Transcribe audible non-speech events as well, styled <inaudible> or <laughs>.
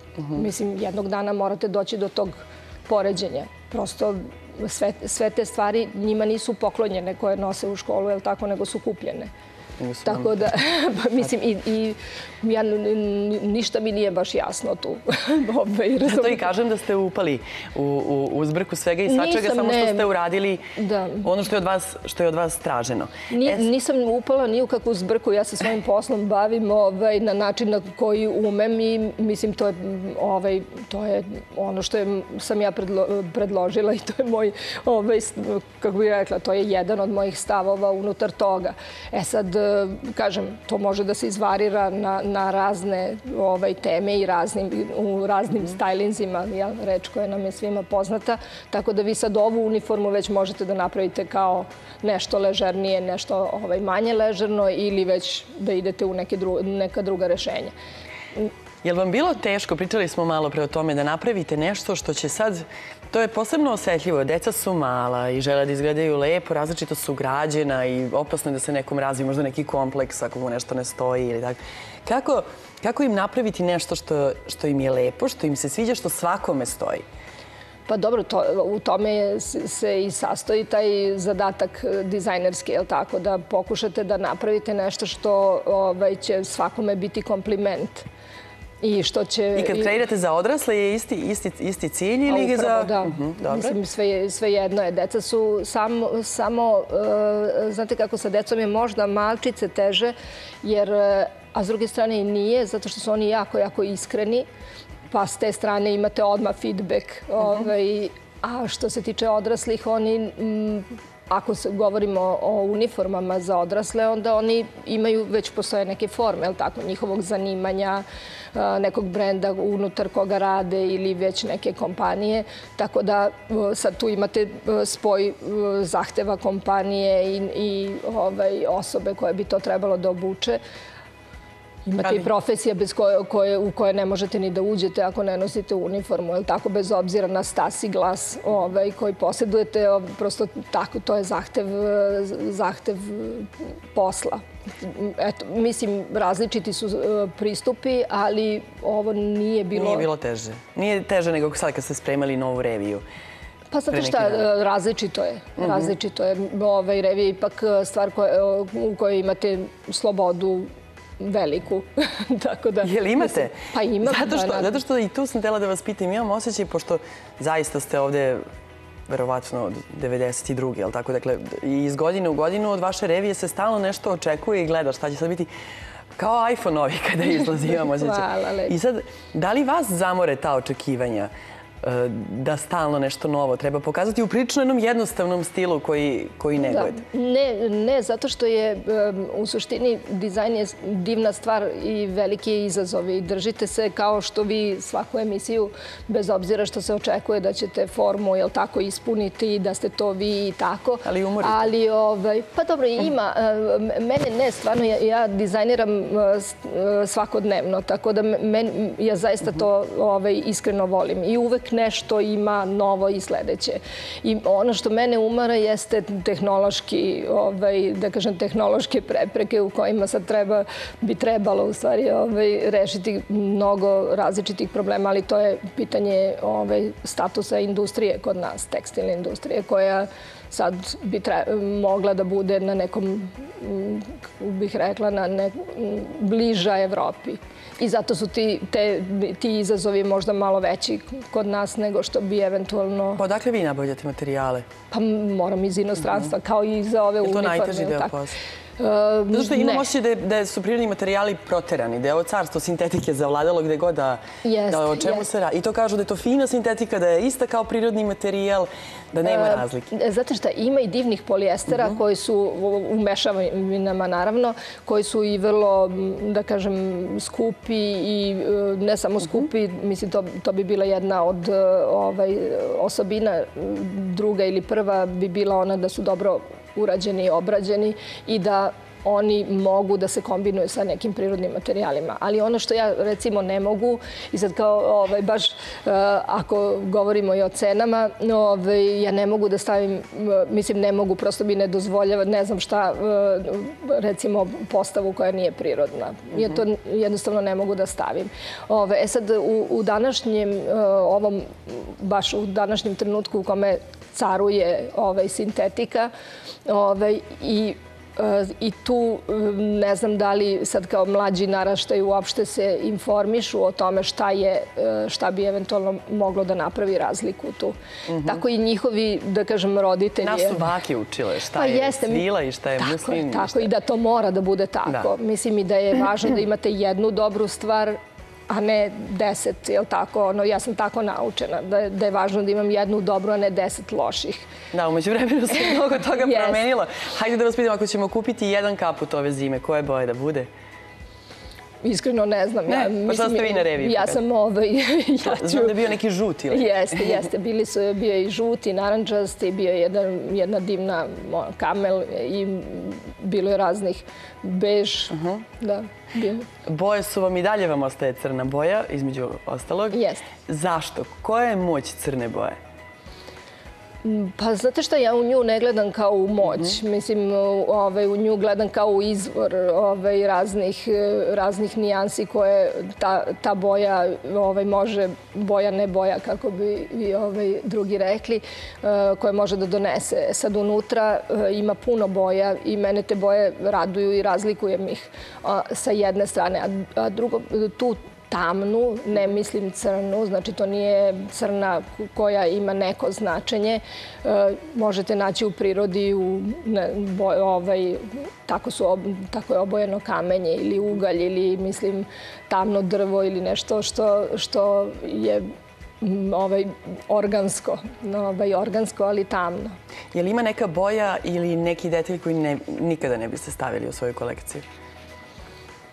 mhm. mislim, jednog dana morate doći do tog poređenja. Prosto sve, sve te stvari njima nisu poklonjene koje nose u školu, je li tako, nego su kupljene. Tako da, <laughs> pa mislim, i ja ništa mi nije baš jasno tu. <laughs> To i kažem da ste upali u uzbrku svega i svačega, samo što ste uradili ono što je od vas traženo. E nisam upala ni u kakvu zbrku, ja se svojim poslom bavim ovaj, na način na koji umem i mislim to je ovaj, ono što sam ja predložila i to je moj, ovaj, kako bih rekla, to je jedan od mojih stavova unutar toga. E sad, kažem, to može da se izvarira na na razne ovaj, teme i u raznim stajlinzima, reč koja nam je svima poznata. Tako da vi sad ovu uniformu već možete da napravite kao nešto ležernije, nešto ovaj, manje ležerno ili već da idete u neka druga rešenja. Je li vam bilo teško, pričali smo malo pre o tome, da napravite nešto što će sad, to je posebno osjetljivo, deca su mala i žele da izgledaju lepo, različito su građena i opasno je da se nekom razvije možda neki kompleks ako mu nešto ne stoji ili tako. Kako, kako im napraviti nešto što, što im je lepo, što im se sviđa, što svakome stoji? Pa dobro, to, u tome se i sastoji taj zadatak e, dizajnerski, jel tako? Da pokušate da napravite nešto što ovaj, će svakome biti kompliment. I što će... I kad kreirate za odrasle je isti, isti, isti cilj ili za... da. Mhm, Mislim, sve, sve jedno je. Deca su samo, samo uh, znate kako sa decom je možda malčice teže, jer a s druge strane i nije, zato što su oni jako, jako iskreni, pa s te strane imate odmah feedback. Ovaj, a što se tiče odraslih, oni, ako govorimo o uniformama za odrasle, onda oni imaju, već postoje neke forme, ali tako, njihovog zanimanja, nekog brenda unutar koga rade ili već neke kompanije. Tako da e, sad tu imate e, spoj e, zahteva kompanije i ovaj, osobe koje bi to trebalo da obuče. Imate i profesija u koje ne možete ni da uđete ako ne nosite uniformu, tako, bez obzira na stas i glas ovaj, koji posjedujete, prosto tako, to je zahtev posla. Eto, mislim, različiti su e, pristupi, ali ovo nije bilo... Nije bilo teže. Nije teže nego sad kad ste spremali novu reviju. Pa zato što e, različito je. Mhm. Različito je. Ovaj revija je ipak stvar u kojoj imate slobodu veliku. <laughs> Je li imate? Pa imam. Zato što i tu sam htjela da vas pitam, imam osjećaj, pošto zaista ste ovde verovatno od 92. Je tako? Dakle, iz godine u godinu od vaše revije se stalno nešto očekuje i gleda šta će sad biti kao iPhone-ovi <laughs> kada izlazi, imam <laughs> osjećaj. Hvala, I sad, da li vas zamore ta očekivanja? Da stalno nešto novo treba pokazati u prilično jednom jednostavnom stilu koji, koji negujete? Ne, ne, zato što je u suštini dizajn je divna stvar i veliki je izazov i držite se kao što vi svaku emisiju, bez obzira što se očekuje da ćete formu jel, tako ispuniti, da ste to vi i tako. Ali umorite. Ali, ovaj, pa dobro, ima. Mene ne, stvarno, ja, ja dizajniram svakodnevno, tako da men, ja zaista to ovaj, iskreno volim. I uvek nešto ima novo i sledeće. I ono što mene umara jeste tehnološki, ovaj, da kažem, tehnološke prepreke u kojima sad treba, bi trebalo u stvari ovaj, rešiti mnogo različitih problema, ali to je pitanje ovaj, statusa industrije kod nas, tekstilne industrije, koja sad bi mogla da bude na nekom, bih rekla, na ne, bliža Evropi. I zato su ti, te, ti izazovi možda malo veći kod nas nego što bi eventualno... Pa odakle vi nabavljate materijale? Pa moram iz inostranstva, mm -hmm. kao i za ove uniforme. Je to najteži deo posla? Zato što imamo osjećaj da su prirodni materijali proterani, da je ovo carstvo sintetike zavladalo gde god da o čemu se radi. I to kažu da je to fina sintetika, da je ista kao prirodni materijal, da nema razlike. Zato što ima i divnih polijestera mhm. koji su u mešavinama, naravno, koji su i vrlo, da kažem, skupi i e, ne samo mhm. skupi, mislim, to bi bila jedna od e, ovaj, osobina. Druga ili prva bi bila ona da su dobro urađeni i obrađeni i da oni mogu da se kombinuju sa nekim prirodnim materijalima. Ali ono što ja recimo ne mogu, i sad kao ovaj, baš uh, ako govorimo i o cenama, ovaj, ja ne mogu da stavim, uh, mislim ne mogu, prosto bi ne dozvoljava, ne znam šta, uh, recimo postavu koja nije prirodna. Ja to jednostavno ne mogu da stavim. Ove, e sad u, u današnjem, ovom, baš u današnjem trenutku u kome caruje ovaj, sintetika ovaj, i I tu ne znam da li sad kao mlađi naraštaj uopšte se informišu o tome šta, je, šta bi eventualno moglo da napravi razliku tu. Mhm. Tako i njihovi, da kažem, roditelji... Nas su bake učile šta pa je svila i šta je muslim. Tako, i da to mora da bude tako. Mislim i da je važno da imate jednu dobru stvar, a ne deset, jel tako? Ono, ja sam tako naučena, da je, da je važno da imam jednu dobru, a ne deset loših. Da, umeđu vremenu se <laughs> mnogo toga yes. promenilo. Hajde da vas pitam, ako ćemo kupiti jedan kaput ove zime, koje boje da bude? Iskreno ne znam. Ne, ja, pa šta ste vi na reviji? Ja sam ovaj... <laughs> ja ću... Znam da je bio neki žuti ili? Jeste, jeste. Bili su, bio i žuti, naranđasti, bio je jedan, jedna divna kamel i bilo je raznih bež. Uh -huh. Da, bio. Boje su vam i dalje vam ostaje crna boja, između ostalog. Jeste. Zašto? Koja je moć crne boje? Pa znate što, ja u nju ne gledam kao u moć. Mhm. Mislim, ovaj, u nju gledam kao u izvor ovaj, raznih, raznih nijansi koje ta, ta boja ovaj, može, boja ne boja, kako bi i drugi rekli, eh, koje može da donese. Sad unutra eh, ima puno boja i mene te boje raduju i razlikujem ih sa jedne strane. A drugo, tu tamnu, ne mislim crnu, znači to nije crna koja ima neko značenje. E, možete naći u prirodi u, ne, boj, ovaj, tako, su, tako je obojeno kamenje ili ugalj ili mislim tamno drvo ili nešto što, što je ovaj, organsko, ovaj, organsko, ali tamno. Je li ima neka boja ili neki detalj koji ne, nikada ne biste stavili u svoju kolekciju?